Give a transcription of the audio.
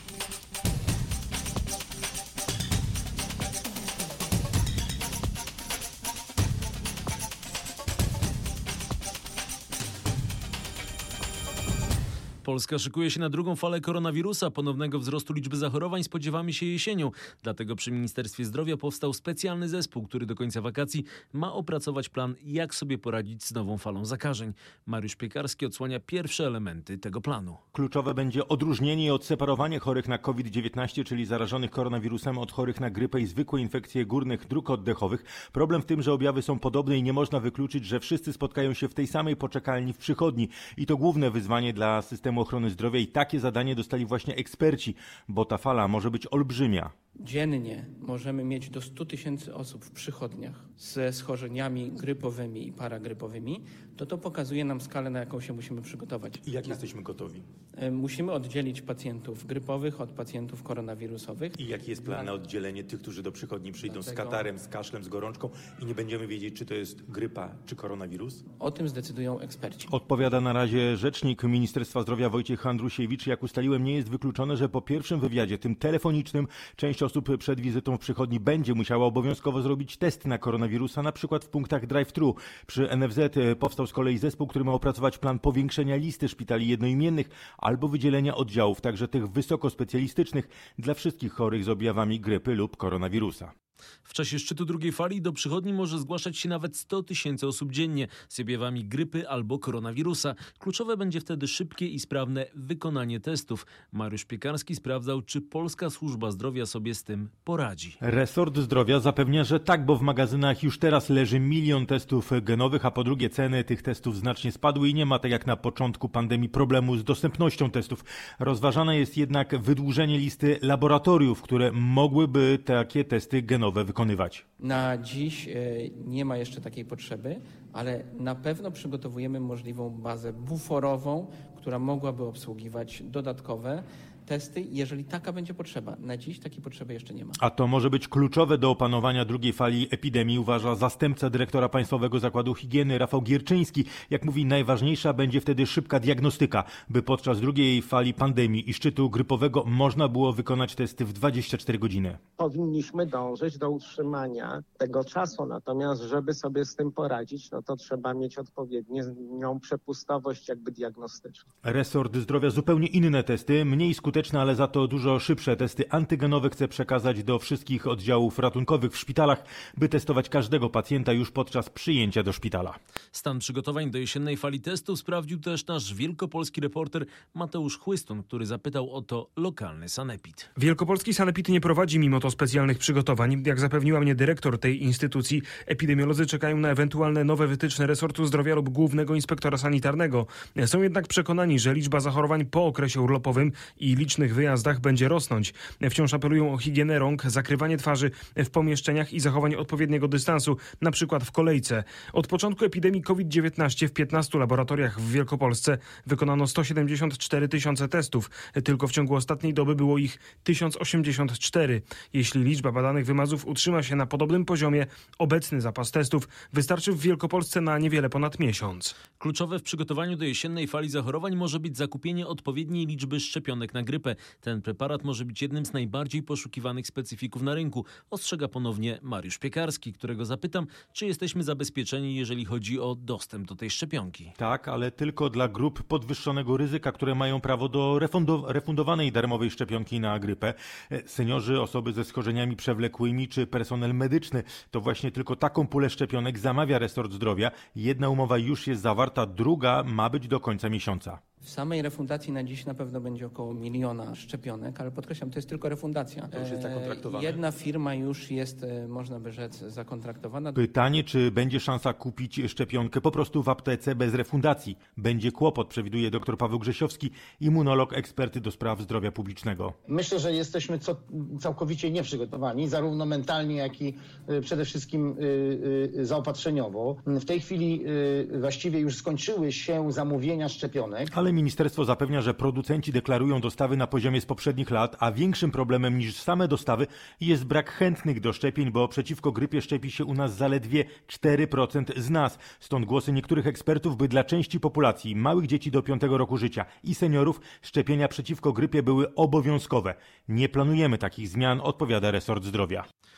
Polska szykuje się na drugą falę koronawirusa. Ponownego wzrostu liczby zachorowań spodziewamy się jesienią. Dlatego przy Ministerstwie Zdrowia powstał specjalny zespół, który do końca wakacji ma opracować plan, jak sobie poradzić z nową falą zakażeń. Mariusz Piekarski odsłania pierwsze elementy tego planu. Kluczowe będzie odróżnienie i odseparowanie chorych na COVID-19, czyli zarażonych koronawirusem od chorych na grypę i zwykłe infekcje górnych dróg oddechowych. Problem w tym, że objawy są podobne i nie można wykluczyć, że wszyscy spotkają się w tej samej poczekalni w przychodni. I to główne wyzwanie dla systemu ochrony zdrowia i takie zadanie dostali właśnie eksperci, bo ta fala może być olbrzymia. Dziennie możemy mieć do 100 tysięcy osób w przychodniach ze schorzeniami grypowymi i paragrypowymi, to to pokazuje nam skalę, na jaką się musimy przygotować. I jak jesteśmy gotowi? E, Musimy oddzielić pacjentów grypowych od pacjentów koronawirusowych. I jaki jest plan na oddzielenie tych, którzy do przychodni przyjdą z Dlatego- katarem, z kaszlem, z gorączką i nie będziemy wiedzieć, czy to jest grypa, czy koronawirus? O tym zdecydują eksperci. Odpowiada na razie rzecznik Ministerstwa Zdrowia Wojciech Andrusiewicz. Jak ustaliłem, nie jest wykluczone, że po pierwszym wywiadzie, tym telefonicznym, część osób przed wizytą w przychodni będzie musiała obowiązkowo zrobić test na koronawirusa, na przykład w punktach drive-thru. Przy NFZ e, powstał z kolei zespół, który ma opracować plan powiększenia listy szpitali jednoimiennych albo wydzielenia oddziałów, także tych wysokospecjalistycznych, dla wszystkich chorych z objawami grypy lub koronawirusa. W czasie szczytu drugiej fali do przychodni może zgłaszać się nawet 100 tysięcy osób dziennie z objawami grypy albo koronawirusa. Kluczowe będzie wtedy szybkie i sprawne wykonanie testów. Mariusz Piekarski sprawdzał, czy Polska Służba Zdrowia sobie z tym poradzi. Resort Zdrowia zapewnia, że tak, bo w magazynach już teraz leży milion testów genowych, a po drugie ceny tych testów znacznie spadły i nie ma tak jak na początku pandemii problemu z dostępnością testów. Rozważane jest jednak wydłużenie listy laboratoriów, które mogłyby takie testy genowe wykonywać. Na dziś e, nie ma jeszcze takiej potrzeby, ale na pewno przygotowujemy możliwą bazę buforową, która mogłaby obsługiwać dodatkowe testy, jeżeli taka będzie potrzeba. Na dziś takiej potrzeby jeszcze nie ma. A to może być kluczowe do opanowania drugiej fali epidemii, uważa zastępca dyrektora Państwowego Zakładu Higieny Rafał Gierczyński. Jak mówi, najważniejsza będzie wtedy szybka diagnostyka, by podczas drugiej fali pandemii i szczytu grypowego można było wykonać testy w 24 godziny. powinniśmy dążyć do utrzymania tego czasu. Natomiast, żeby sobie z tym poradzić, no to trzeba mieć odpowiednią przepustowość jakby diagnostyczną. Resort Zdrowia zupełnie inne testy, mniej skuteczne, ale za to dużo szybsze testy antygenowe chce przekazać do wszystkich oddziałów ratunkowych w szpitalach, by testować każdego pacjenta już podczas przyjęcia do szpitala. Stan przygotowań do jesiennej fali testów sprawdził też nasz wielkopolski reporter Mateusz Chłystun, który zapytał o to lokalny sanepid. Wielkopolski Sanepid nie prowadzi mimo to specjalnych przygotowań. Jak zapewniła mnie dyrektor tej instytucji, epidemiolodzy czekają na ewentualne nowe wytyczne resortu zdrowia lub głównego inspektora sanitarnego. Są jednak przekonani, że liczba zachorowań po okresie urlopowym i licznych wyjazdach będzie rosnąć. Wciąż apelują o higienę rąk, zakrywanie twarzy w pomieszczeniach i zachowanie odpowiedniego dystansu, na przykład w kolejce. Od początku epidemii COVID-19 w 15 laboratoriach w Wielkopolsce wykonano 174 tysiące testów. Tylko w ciągu ostatniej doby było ich 1084. Jeśli liczba badanych wymazów utrzyma się na podobnym poziomie, obecny zapas testów wystarczy w Wielkopolsce na niewiele ponad miesiąc. Kluczowe w przygotowaniu do jesiennej fali zachorowań może być zakupienie odpowiedniej liczby szczepionek na grypę. Ten preparat może być jednym z najbardziej poszukiwanych specyfików na rynku, ostrzega ponownie Mariusz Piekarski, którego zapytam, czy jesteśmy zabezpieczeni, jeżeli chodzi o dostęp do tej szczepionki. Tak, ale tylko dla grup podwyższonego ryzyka, które mają prawo do refundo- refundowanej darmowej szczepionki na grypę. E, Seniorzy, osoby ze schorzeniami przewlekłymi czy personel medyczny. To właśnie tylko taką pulę szczepionek zamawia resort zdrowia. Jedna umowa już jest zawarta, druga ma być do końca miesiąca. W samej refundacji na dziś na pewno będzie około miliona szczepionek, ale podkreślam, to jest tylko refundacja. To już jest E, zakontraktowane. Jedna firma już jest, e, można by rzec, zakontraktowana. Pytanie, czy będzie szansa kupić szczepionkę po prostu w aptece bez refundacji? Będzie kłopot, przewiduje dr Paweł Grzesiowski, immunolog, ekspert do spraw zdrowia publicznego. Myślę, że jesteśmy co, całkowicie nieprzygotowani, zarówno mentalnie, jak i y, przede wszystkim zaopatrzeniowo. W tej chwili właściwie już skończyły się zamówienia szczepionek. Ale ale ministerstwo zapewnia, że producenci deklarują dostawy na poziomie z poprzednich lat, a większym problemem niż same dostawy jest brak chętnych do szczepień, bo przeciwko grypie szczepi się u nas zaledwie 4% z nas. Stąd głosy niektórych ekspertów, by dla części populacji małych dzieci do 5 roku życia i seniorów szczepienia przeciwko grypie były obowiązkowe. Nie planujemy takich zmian, odpowiada resort zdrowia.